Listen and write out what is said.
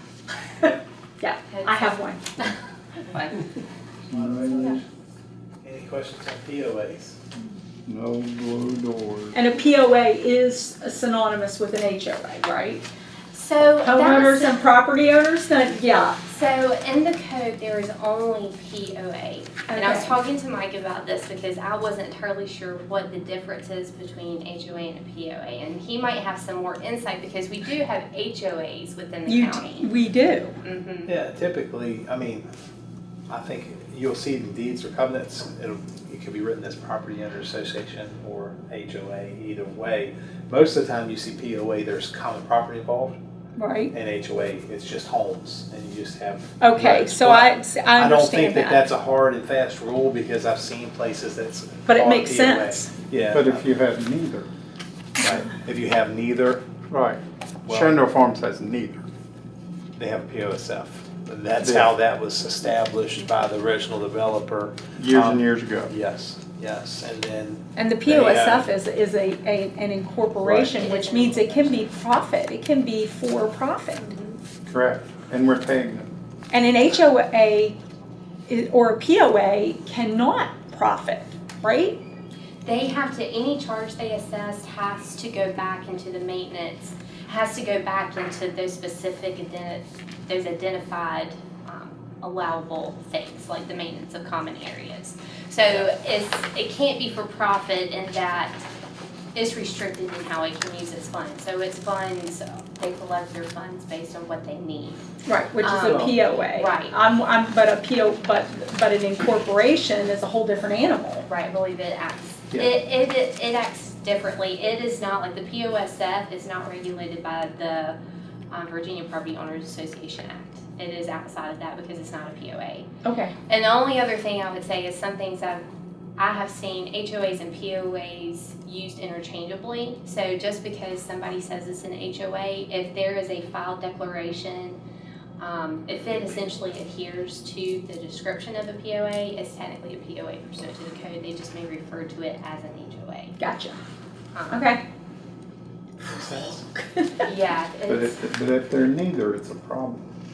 Yeah, I have one. Fine. Moderators, Any questions on POAs? no blue doors. And a POA is synonymous with an HOA, right? So Homeowners that's, and property owners, then, yeah. so in the code, there is only POA. And I was Okay. talking to Mike about this because I wasn't entirely sure what the difference is between HOA and a POA. And he might have some more insight because we do have HOAs within the You, county. we do. Mhm. Yeah, typically, I mean, I think you'll see the deeds or covenants, it'll, it could be written as property owner association or HOA, either way. Most of the time you see POA, there's common property involved, Right. and HOA, it's just homes, and you just have. Okay, roads. so But I, see, I I don't think understand that that. that's a hard and fast rule, because I've seen places that's. But it called makes POA. sense. Yeah. But if you have neither, right. If you have neither, right, Well- Shandor Farms has neither. they have a POSF. And that's Yeah. how that was established by the original developer. Years Um, and years ago. Yes, yes, and then, And the Yeah. POSF is, is a, a, an incorporation, Right. which means it can be profit, it can be for profit. Correct. And we're paying them. And an HOA i- or a POA cannot profit, right? They have to, any charge they assessed has to go back into the maintenance, has to go back into those specific, ident- those identified um, allowable things, like the maintenance of common areas. So it's, it can't be for profit in that it's restricted in how it can use its funds. So its funds, they collect their funds based on what they need. Right. Which is a Um, POA. right. I'm, I'm, but a PO, but, but an incorporation is a whole different animal. Right, I believe it acts, it, Yeah. it, it acts differently. It is not, like, the POSF is not regulated by the um, Virginia Property Owners Association Act. It is outside of that because it's not a POA. Okay. And the only other thing I would say is some things I've, I have seen HOAs and POAs used interchangeably. So just because somebody says it's an HOA, if there is a filed declaration, um, if it essentially adheres to the description of a POA, it's technically a POA pursuant to the code. They just may refer to it as an HOA. Gotcha. Um, Okay. Yeah, But it's, if, but if they're neither, it's a problem.